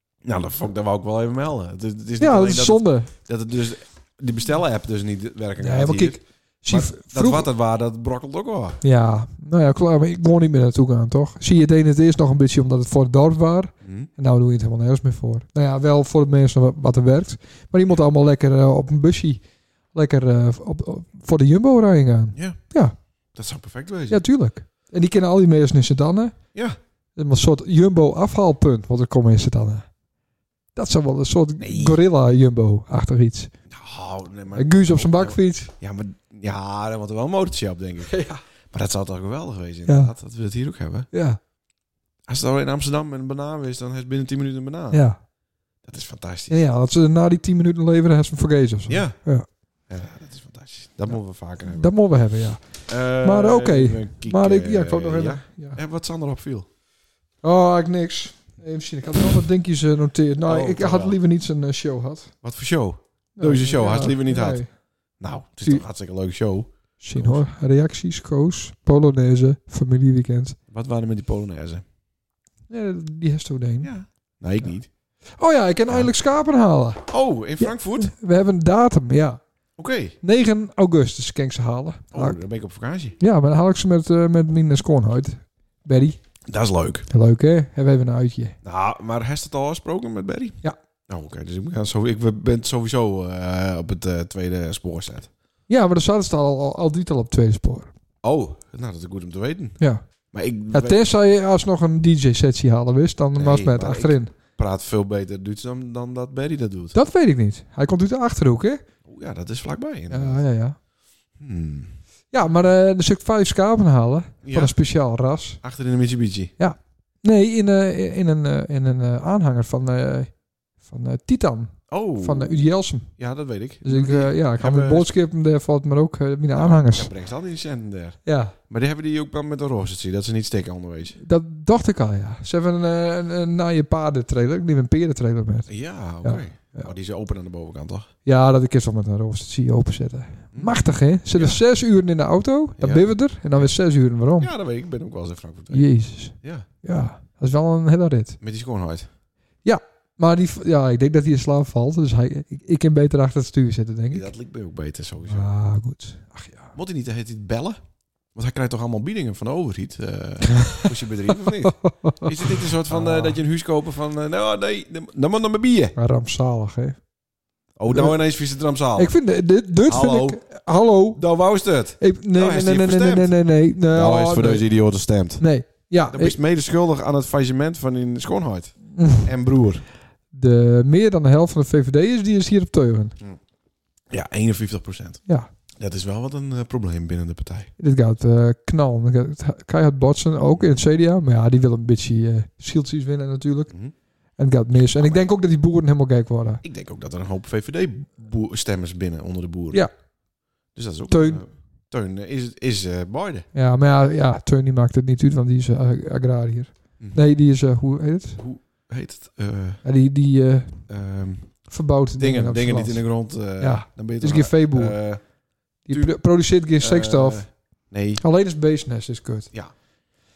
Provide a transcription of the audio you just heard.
nou, dat, vond ik, dat wou ik wel even melden. Het is, het is niet ja alleen dat is dat, zonde. het, dat het dus, die bestellen-app dus niet werken Ja, gaat maar hier. kijk. Zie, Maar dat vroeg- wat het waar, dat brokkelt ook wel. Ja. Nou ja, klaar. Maar ik kon niet meer naartoe gaan, toch? Zie je, deed het eerst nog een beetje omdat het voor het dorp was. Hm? En nou doe je het helemaal nergens meer voor. Nou ja, wel voor het mensen wat- wat er werkt. Maar die moet allemaal lekker eh, op een busje. Lekker eh, op, op- voor de Jumbo rijden gaan. Ja. Ja. Dat zou perfect wezen. Ja, tuurlijk. En die kennen al die mensen in Sedanne. Ja. Een soort Jumbo-afhaalpunt wat er komt in Sedanne. Dat zou wel een soort Nee. gorilla-Jumbo-achtig iets. Nou, nee, maar... En Guus op zijn bakfiets. Ja, maar... Ja, dan wordt er wel een motortje op, denk ik. Ja. Maar dat zou toch geweldig wezen, inderdaad. Dat we het hier ook hebben. Ja. Als het al in Amsterdam met een banaan is, dan heeft binnen 10 minuten een banaan. Ja. Dat is fantastisch. En ja, als ze na die 10 minuten leveren, hebben ze hem vergeten of zo. Ja. Ja. Ja, dat is fantastisch. Dat moeten we vaker hebben. Dat moeten we hebben, ja. Eh, maar oké. even kijken. Maar ik, ja, ik wou nog eh, Ja. even... Ja. En wat Sander opviel. Oh, ik niks. Even zien, ik had nog wat dingetjes eh, noteerd. Nou, Oh, ik toch had wel. liever niet een show gehad. Wat voor show? Deze show had je liever niet gehad. had. Nou, het Die- is toch een hartstikke leuke show. Zien hoor. Reacties, Koos, Polonaise, familieweekend. Wat waren er met die Polonaise? Ja, die heeft toen een. Ja. Nee, ik niet. Oh ja, ik kan eindelijk schapen halen. Oh, in Frankfurt? We hebben een datum, ja. Oké. 9 augustus kan ik ze halen. Oh, Haal dan ik- ben ik op vakantie. Ja, maar dan haal ik ze met, eh met mijn schoonheid. Berry. Dat is leuk. Leuk hè? Hebben we even een uitje. Nou, maar heeft het al afgesproken met Barry? Ja. Nou, oké. dus ik, ga zo, ik ben sowieso eh, op het eh, tweede spoor zet. Ja, maar dan zaten ze al, al, al dit al op het tweede spoor. Oh, nou, dat is goed om te weten. Ja. Maar ik ja weet- tenzij je alsnog een DJ-sessie halen wist, dan Nee, was het met maar achterin. praat veel beter Duits dan, dan dat Barry dat doet. Dat weet ik niet. Hij komt uit de Achterhoek hè? Oh, ja, dat is vlakbij. Ja, inderdaad. ja, ja. Hmm. Ja, maar eh dan zul ik vijf schapen halen. Ja, Van een speciaal ras. achter in de Mitsubishi. Nee, in, eh, in een, eh, in een eh, aanhanger van, eh, van eh, Titan. Oh, van de Udi Jelsen. ja, dat weet ik. Dus ik, eh, ja, ik ga met Hebben- boodschappen daarvoor, maar ook eh, mijn aanhangers. Ja, brengt al die centen daar. Ja, Maar die hebben die ook wel met een roze dat ze niet steken onderwijs. dat dacht ik al, ja. Ze hebben een, eh, een, een naaie paardentrailer. Ik neem een perentrailer met. Ja, oké. Ja, ja. Oh, die is open aan de bovenkant, toch? Ja, dat ik eerst nog met een roostertje openzetten. Machtig, hè? Zitten Hm. Ja. zes uur in de auto, dan Ja. ben we er. En dan weer zes uur waarom. Ja, dat weet ik. Ik ben ook wel eens in Frankfurt. geweest. Jezus. Ja, Ja, dat is wel een hele rit. met die schoonheid. Maar die, ja, ik denk dat hij in slaap valt. Dus hij, ik, ik kan beter achter het stuur zitten, denk Ja, ik. dat lijkt mij ook beter sowieso. ah, goed. Ach ja. Moet hij niet, heet hij bellen? Want hij krijgt toch allemaal biedingen van de overheid? eh voor zijn bedrijf of niet? Is dit niet een soort van eh, Ah. dat je een huis kopen van... eh, nou, nee, dan- dan moet nog maar bier. Maar rampzalig, hè? Oh, nou ineens vies het rampzaal. Ik vind dit, dit dit Hallo. vind ik... Hallo. Dan Nou, wou is het. Ik, nee, Nou, hij nee, is nee, nee, hier nee, nee, verstemd. nee, nee, nee. nou, hij is oh, voor nee. deze idioten stemt. Nee. Ja, Dan ik- is medeschuldig aan het faillissement van in schoonheid. En broer. de, meer dan de helft van de VVD'ers die is hier op teugen. Ja, 51 procent. Ja. Dat is wel wat een eh, probleem binnen de partij. Dit gaat eh, knallen. Dit gaat Keihard botsen, ook in het CDA. Maar ja, die wil een beetje eh schildsies winnen natuurlijk. Mhm. En het gaat mis. En ik denk ook dat die boeren helemaal gek worden. Ik denk ook dat er een hoop VVD-stemmers binnen onder de boeren. Ja. Dus dat is ook... Teun. eh, Teun eh, is, is eh Biden. Ja, maar ja, ja Teun die maakt het niet uit, want die is eh, agrariër. Mhm. Nee, die is, eh, hoe heet het? Heet het? eh, Ja, die die eh, ehm, verbouwt dingen, op dingen het niet in de land. grond. eh, Ja. Dan ben je Het is toch geen veeboer. eh, eh, Die tuur. pro- produceert geen stikstof. Eh. nee. Alleen het beestnest is kut.